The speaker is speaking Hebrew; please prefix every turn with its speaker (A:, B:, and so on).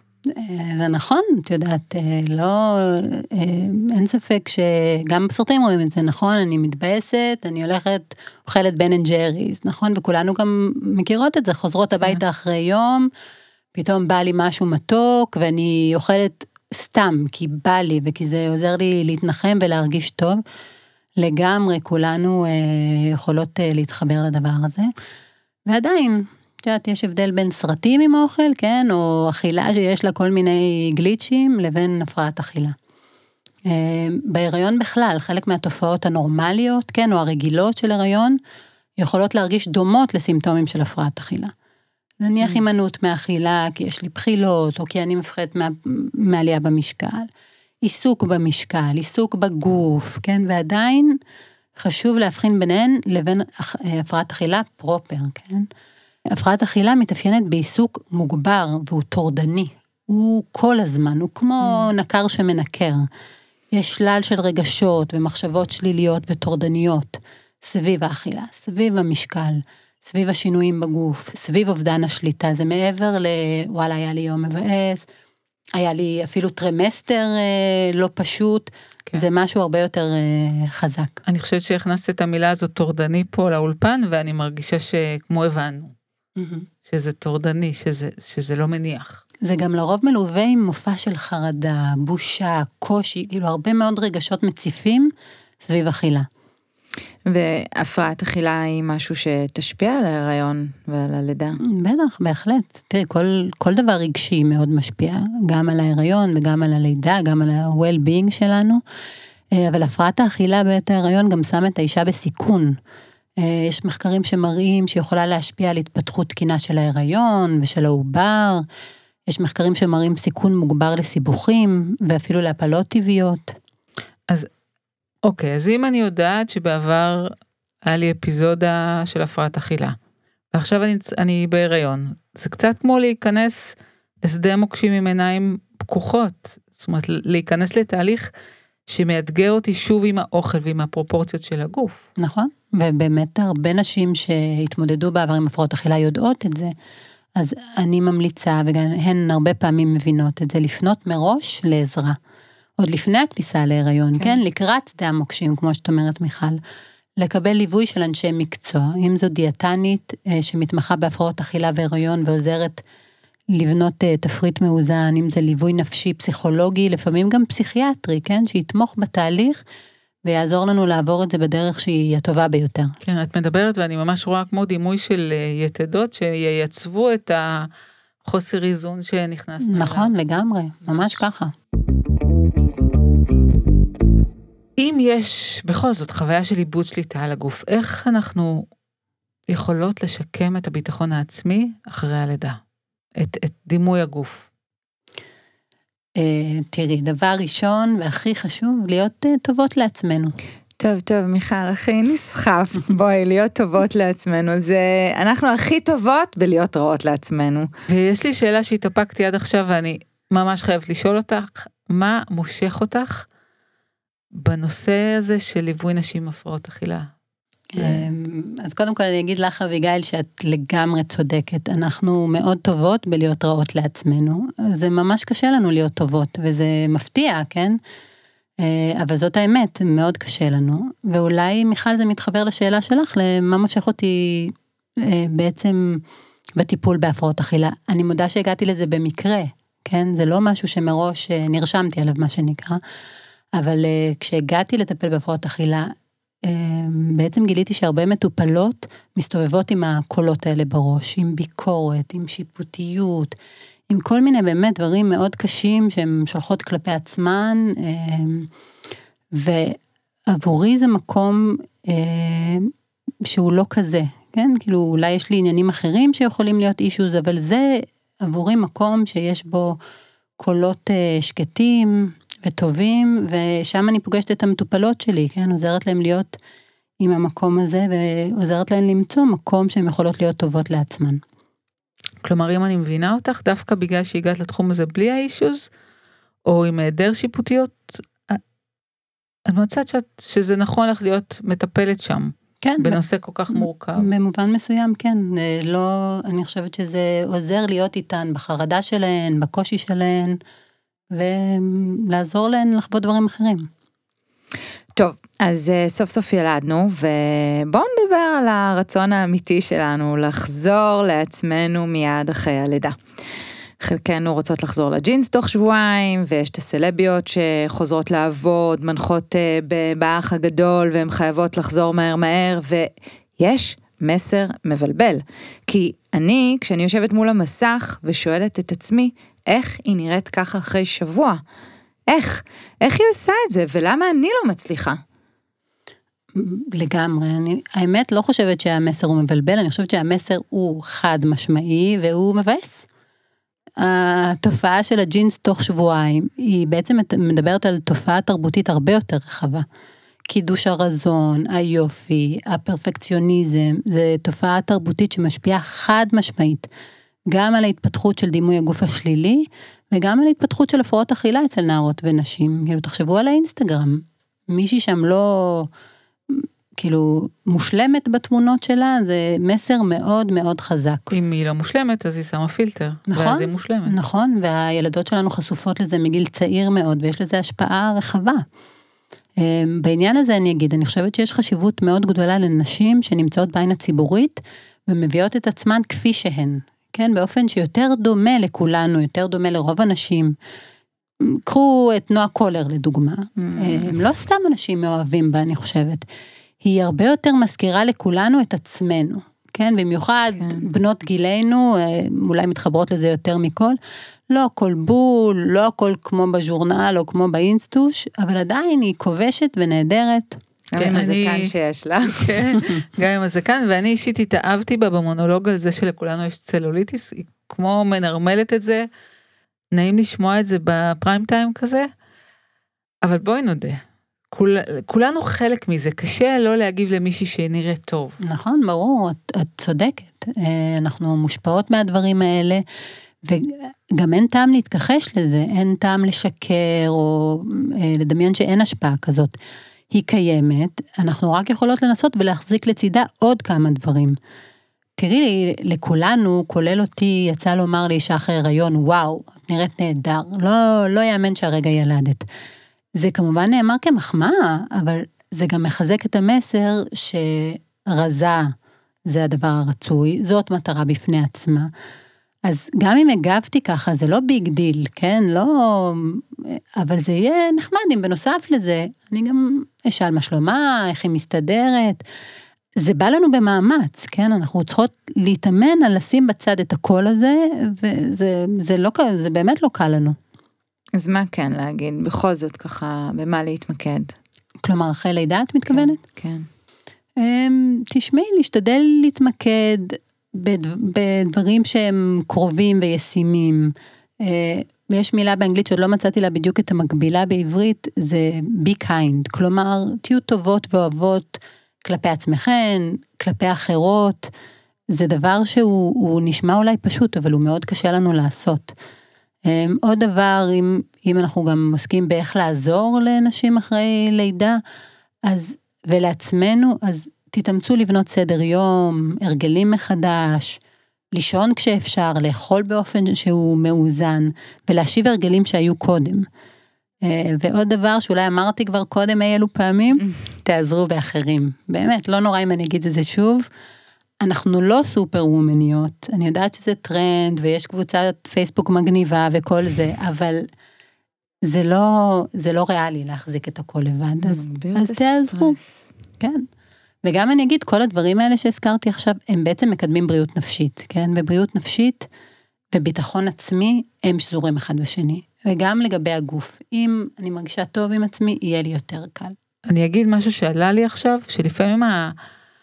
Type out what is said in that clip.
A: אה, זה נכון, את יודעת, אה, לא, אה, אין ספק שגם בסרטים רואים את זה, נכון? אני מתבאסת, אני הולכת, אוכלת בן אנד ג'ריז, נכון? וכולנו גם מכירות את זה, חוזרות כן. הביתה אחרי יום, פתאום בא לי משהו מתוק, ואני אוכלת סתם, כי בא לי, וכי זה עוזר לי להתנחם ולהרגיש טוב. לגמרי, כולנו אה, יכולות אה, להתחבר לדבר הזה. ועדיין, את יודעת, יש הבדל בין סרטים עם אוכל, כן, או אכילה שיש לה כל מיני גליצ'ים, לבין הפרעת אכילה. אה, בהיריון בכלל, חלק מהתופעות הנורמליות, כן, או הרגילות של הריון, יכולות להרגיש דומות לסימפטומים של הפרעת אכילה. נניח mm. הימנעות מאכילה, כי יש לי בחילות, או כי אני מפחדת מה, מעלייה במשקל. עיסוק במשקל, עיסוק בגוף, כן, ועדיין חשוב להבחין ביניהן לבין הפרעת אכילה פרופר, כן. הפרעת אכילה מתאפיינת בעיסוק מוגבר והוא טורדני. הוא כל הזמן, הוא כמו mm. נקר שמנקר. יש שלל של רגשות ומחשבות שליליות וטורדניות סביב האכילה, סביב המשקל, סביב השינויים בגוף, סביב אובדן השליטה. זה מעבר לוואלה, היה לי יום מבאס, היה לי אפילו טרמסטר אה, לא פשוט, כן. זה משהו הרבה יותר אה, חזק.
B: אני חושבת שהכנסת את המילה הזאת טורדני פה לאולפן, ואני מרגישה שכמו הבנו, mm-hmm. שזה טורדני, שזה, שזה לא מניח.
A: זה גם לרוב מלווה עם מופע של חרדה, בושה, קושי, כאילו הרבה מאוד רגשות מציפים סביב אכילה.
C: והפרעת אכילה היא משהו שתשפיע על ההיריון ועל הלידה.
A: בטח, בהחלט. תראי, כל, כל דבר רגשי מאוד משפיע, גם על ההיריון וגם על הלידה, גם על ה-well-being שלנו. אה, אבל הפרעת האכילה בעת ההיריון גם שם את האישה בסיכון. אה, יש מחקרים שמראים שיכולה להשפיע על התפתחות תקינה של ההיריון ושל העובר. יש מחקרים שמראים סיכון מוגבר לסיבוכים ואפילו להפלות טבעיות.
B: אז אוקיי, אז אם אני יודעת שבעבר היה לי אפיזודה של הפרעת אכילה, ועכשיו אני, אני בהיריון, זה קצת כמו להיכנס לשדה מוקשים עם עיניים פקוחות, זאת אומרת להיכנס לתהליך שמאתגר אותי שוב עם האוכל ועם הפרופורציות של הגוף.
A: נכון, ובאמת הרבה נשים שהתמודדו בעבר עם הפרעות אכילה יודעות את זה. אז אני ממליצה, וגם הן הרבה פעמים מבינות את זה, לפנות מראש לעזרה. עוד לפני הכניסה להיריון, כן. כן? לקראת שדה המוקשים, כמו שאת אומרת, מיכל. לקבל ליווי של אנשי מקצוע, אם זו דיאטנית אה, שמתמחה בהפרעות אכילה והיריון ועוזרת לבנות אה, תפריט מאוזן, אם זה ליווי נפשי, פסיכולוגי, לפעמים גם פסיכיאטרי, כן? שיתמוך בתהליך ויעזור לנו לעבור את זה בדרך שהיא הטובה ביותר.
B: כן, את מדברת ואני ממש רואה כמו דימוי של אה, יתדות שייצבו את החוסר איזון שנכנס.
A: נכון, לגמרי, ממש ככה.
B: אם יש בכל זאת חוויה של איבוד שליטה על הגוף, איך אנחנו יכולות לשקם את הביטחון העצמי אחרי הלידה? את, את דימוי הגוף.
A: Uh, תראי, דבר ראשון והכי חשוב, להיות uh, טובות לעצמנו.
C: טוב, טוב, מיכל, הכי נסחף, בואי, להיות טובות לעצמנו, זה, אנחנו הכי טובות בלהיות רעות לעצמנו.
B: ויש לי שאלה שהתאפקתי עד עכשיו ואני ממש חייבת לשאול אותך, מה מושך אותך בנושא הזה של ליווי נשים עם הפרעות אכילה?
A: אמ, אז קודם כל אני אגיד לך אביגיל שאת לגמרי צודקת, אנחנו מאוד טובות בלהיות רעות לעצמנו, זה ממש קשה לנו להיות טובות וזה מפתיע, כן? אה, אבל זאת האמת, מאוד קשה לנו, ואולי מיכל זה מתחבר לשאלה שלך, למה מושך אותי אה, בעצם בטיפול בהפרעות אכילה. אני מודה שהגעתי לזה במקרה, כן? זה לא משהו שמראש אה, נרשמתי עליו, מה שנקרא. אבל uh, כשהגעתי לטפל בהפרעות אכילה, uh, בעצם גיליתי שהרבה מטופלות מסתובבות עם הקולות האלה בראש, עם ביקורת, עם שיפוטיות, עם כל מיני באמת דברים מאוד קשים שהן שולחות כלפי עצמן, uh, ועבורי זה מקום שהוא לא כזה, כן? כאילו אולי יש לי עניינים אחרים שיכולים להיות אישוז, אבל זה עבורי מקום שיש בו קולות שקטים, וטובים, ושם אני פוגשת את המטופלות שלי, כן, עוזרת להם להיות עם המקום הזה, ועוזרת להם למצוא מקום שהן יכולות להיות טובות לעצמן.
B: כלומר, אם אני מבינה אותך, דווקא בגלל שהגעת לתחום הזה בלי האישוז, או עם היעדר שיפוטיות, את מצאת שזה נכון לך להיות מטפלת שם.
A: כן.
B: בנושא כל כך מורכב.
A: במובן מסוים, כן. לא, אני חושבת שזה עוזר להיות איתן בחרדה שלהן, בקושי שלהן. ולעזור להן לחוות דברים אחרים.
C: טוב, אז uh, סוף סוף ילדנו, ובואו נדבר על הרצון האמיתי שלנו לחזור לעצמנו מיד אחרי הלידה. חלקנו רוצות לחזור לג'ינס תוך שבועיים, ויש את הסלביות שחוזרות לעבוד, מנחות uh, באח הגדול, והן חייבות לחזור מהר מהר, ויש מסר מבלבל. כי אני, כשאני יושבת מול המסך ושואלת את עצמי, איך היא נראית ככה אחרי שבוע? איך? איך היא עושה את זה, ולמה אני לא מצליחה?
A: לגמרי, אני האמת לא חושבת שהמסר הוא מבלבל, אני חושבת שהמסר הוא חד משמעי והוא מבאס. התופעה של הג'ינס תוך שבועיים, היא בעצם מדברת על תופעה תרבותית הרבה יותר רחבה. קידוש הרזון, היופי, הפרפקציוניזם, זה תופעה תרבותית שמשפיעה חד משמעית גם על ההתפתחות של דימוי הגוף השלילי, וגם על ההתפתחות של הפרעות אכילה אצל נערות ונשים. כאילו, תחשבו על האינסטגרם. מישהי שם לא, כאילו, מושלמת בתמונות שלה, זה מסר מאוד מאוד חזק.
B: אם היא לא מושלמת, אז היא שמה פילטר. נכון. ואז היא מושלמת.
A: נכון, והילדות שלנו חשופות לזה מגיל צעיר מאוד, ויש לזה השפעה רחבה. אמ, בעניין הזה אני אגיד, אני חושבת שיש חשיבות מאוד גדולה לנשים שנמצאות בעין הציבורית ומביאות את עצמן כפי שהן, כן, באופן שיותר דומה לכולנו, יותר דומה לרוב הנשים. קחו את נועה קולר לדוגמה, mm. הם לא סתם אנשים מאוהבים בה, אני חושבת. היא הרבה יותר מזכירה לכולנו את עצמנו, כן? במיוחד כן. בנות גילנו, אה, אולי מתחברות לזה יותר מכל. לא הכל בול, לא הכל כמו בז'ורנל או כמו באינסטוש, אבל עדיין היא כובשת ונהדרת.
C: גם עם הזקן שיש לה.
B: כן, גם עם הזקן, ואני אישית התאהבתי בה במונולוג על זה שלכולנו יש צלוליטיס, היא כמו מנרמלת את זה, נעים לשמוע את זה בפריים טיים כזה, אבל בואי נודה, כול, כולנו חלק מזה, קשה לא להגיב למישהי שנראית טוב.
A: נכון, ברור, את, את צודקת, אה, אנחנו מושפעות מהדברים האלה. וגם אין טעם להתכחש לזה, אין טעם לשקר או אה, לדמיין שאין השפעה כזאת. היא קיימת, אנחנו רק יכולות לנסות ולהחזיק לצידה עוד כמה דברים. תראי, לכולנו, כולל אותי, יצא לומר לאישה אחרי הריון, וואו, את נראית נהדר, לא, לא יאמן שהרגע ילדת. זה כמובן נאמר כמחמאה, אבל זה גם מחזק את המסר שרזה זה הדבר הרצוי, זאת מטרה בפני עצמה. אז גם אם הגבתי ככה, זה לא ביג דיל, כן? לא... אבל זה יהיה נחמד אם בנוסף לזה, אני גם אשאל מה שלומה, איך היא מסתדרת. זה בא לנו במאמץ, כן? אנחנו צריכות להתאמן על לשים בצד את הקול הזה, וזה זה לא, זה באמת לא קל לנו.
C: אז מה כן להגיד? בכל זאת ככה, במה להתמקד?
A: כלומר, אחרי לידה את מתכוונת?
C: כן.
A: כן. תשמעי, להשתדל להתמקד בדברים שהם קרובים וישימים. אה, ויש מילה באנגלית שעוד לא מצאתי לה בדיוק את המקבילה בעברית, זה be kind, כלומר, תהיו טובות ואוהבות כלפי עצמכן, כלפי אחרות. זה דבר שהוא נשמע אולי פשוט, אבל הוא מאוד קשה לנו לעשות. אה, עוד דבר, אם, אם אנחנו גם עוסקים באיך לעזור לנשים אחרי לידה, אז, ולעצמנו, אז תתאמצו לבנות סדר יום, הרגלים מחדש, לישון כשאפשר, לאכול באופן שהוא מאוזן, ולהשיב הרגלים שהיו קודם. אה, ועוד דבר שאולי אמרתי כבר קודם אי אלו פעמים, תעזרו באחרים. באמת, לא נורא אם אני אגיד את זה שוב. אנחנו לא סופר וומניות, אני יודעת שזה טרנד ויש קבוצת פייסבוק מגניבה וכל זה, אבל זה לא, זה לא ריאלי להחזיק את הכל לבד, אז, אז תעזרו. כן. וגם אני אגיד, כל הדברים האלה שהזכרתי עכשיו, הם בעצם מקדמים בריאות נפשית, כן? ובריאות נפשית וביטחון עצמי, הם שזורים אחד בשני. וגם לגבי הגוף, אם אני מרגישה טוב עם עצמי, יהיה לי יותר קל.
B: אני אגיד משהו שעלה לי עכשיו, שלפעמים ה...